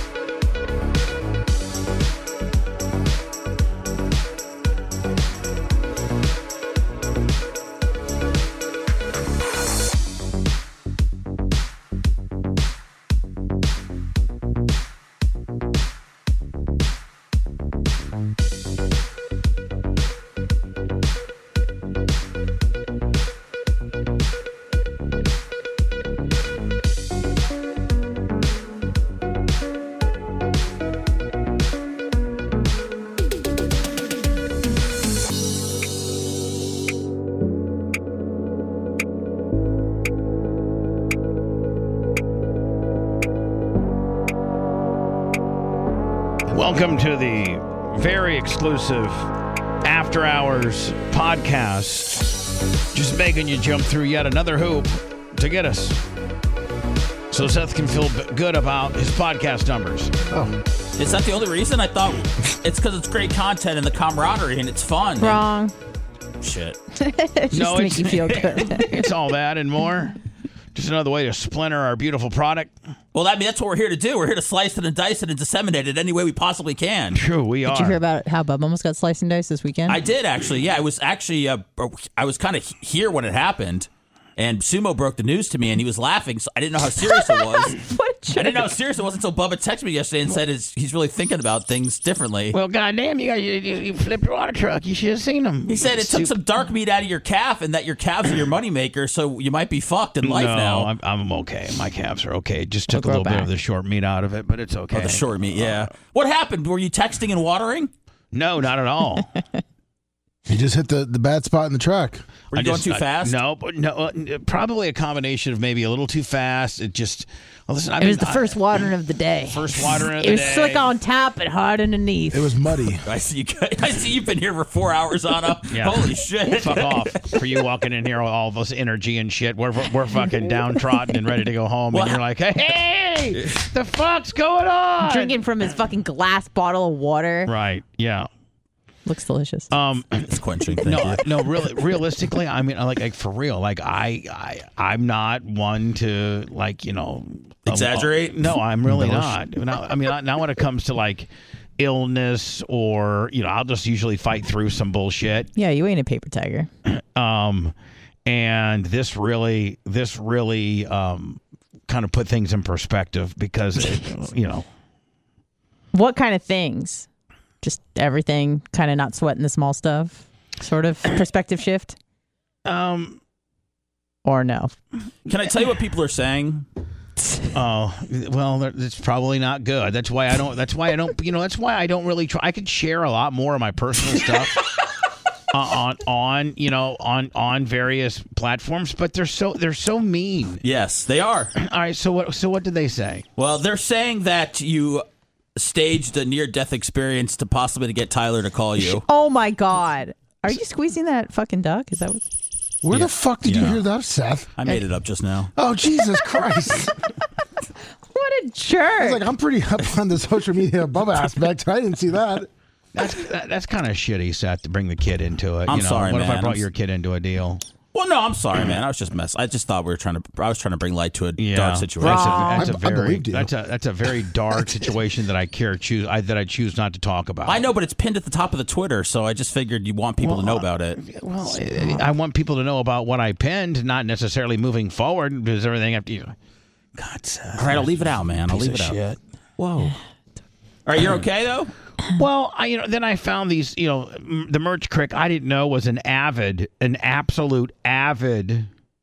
Welcome to the very exclusive After Hours podcast. Just making you jump through yet another hoop to get us. So Seth can feel b- good about his podcast numbers. Is that the only reason? I thought it's because it's great content and the camaraderie and it's fun. and Wrong. Shit. Just No, Oh, to make it's- you feel good. It's all that and more. Just another way to splinter our beautiful product. Well, I mean, that's what we're here to do. We're here to slice it and dice it and disseminate it any way we possibly can. True, we Did you hear are. about how Bub almost got sliced and diced this weekend? I did actually. Yeah, I was actually. Uh, I was kind of here when it happened, and Sumo broke the news to me, and he was laughing. So I didn't know how serious it was. What a I jerk. didn't know how serious it was until Bubba texted me yesterday and said is, he's really thinking about things differently. Well, goddamn, you, guys, you, you, you flipped your water truck. You should have seen him. he said it took some dark meat out of your calf, and that your calves are your moneymaker, so you might be fucked in life no, now. I'm, I'm okay. My calves are okay. Just took We'll a grow little bit of back. the short meat out of it, but it's okay. Uh, Oh, the short meat, yeah. What happened? Were you texting and watering? No, not at all. You just hit the, the bad spot in the truck. Were you I going just- too I- fast? no, but no. uh, n- Probably a combination of maybe a little too fast. It just. Well, listen, I It was the first watering of the day. first watering of It the was day. slick on top and hard underneath. It was muddy. I see you. guys- I see you've been here for four hours on up. Yeah. Holy shit! Fuck off for you walking in here with all this energy and shit. We're we're fucking downtrodden and ready to go home, Well, and you're like, hey, hey, the fuck's going on? Drinking from his fucking glass bottle of water. Right? Yeah. Looks delicious. Um. It's quenching. Thank No, you. no. Really, realistically, I mean, like, like for real. Like, I, I, I'm not one to like, you know, um, Exaggerate? no, I'm really not. Not- I mean, not, not when it comes to like illness or you know, I'll just usually fight through some bullshit. yeah, you ain't a paper tiger. Um, and this really, this really, um, kind of put things in perspective because it, you know, What kind of things? Just everything, kind of not sweating the small stuff, sort of perspective shift, um, or no? Can I tell you what people are saying? Oh well, that- that's probably not good. That's why I don't. That's why I don't. You know, that's why I don't really try. I could share a lot more of my personal stuff uh, on on you know on on various platforms, but they're so they're so mean. Yes, they are. All right, so what so what did they say? Well, they're saying that you staged a near death experience to possibly to get Tyler to call you. Oh my god. Are you squeezing that fucking duck? Is that what? Where the fuck did you Yeah. hear that, Seth? I made it up just now. Oh Jesus Christ! What a It's jerk! like I'm pretty up on the social media above aspect. I didn't see that. That's that, that's kind of shitty, Seth, to bring the kid into it. I'm you know, sorry, What if man. I brought I'm your kid into a deal? Well, no, I'm sorry, man. I was just mess. I just thought we were trying to. I was trying to bring light to a dark situation. That's a, Wrong. that's a I- I very believed you. that's a that's a very dark situation that I care choose I, that I choose not to talk about. I know, but it's pinned at the top of the Twitter, so I just figured you want people to know about it. Well, I, I want people to know about what I penned, not necessarily moving forward because everything after you. God, Seth. All right, I'll leave it out, man. I'll leave it out. Whoa. All right, you're okay though. Well, I, you know, then I found these. You know, m- the merch crick I didn't know was an avid, an absolute avid.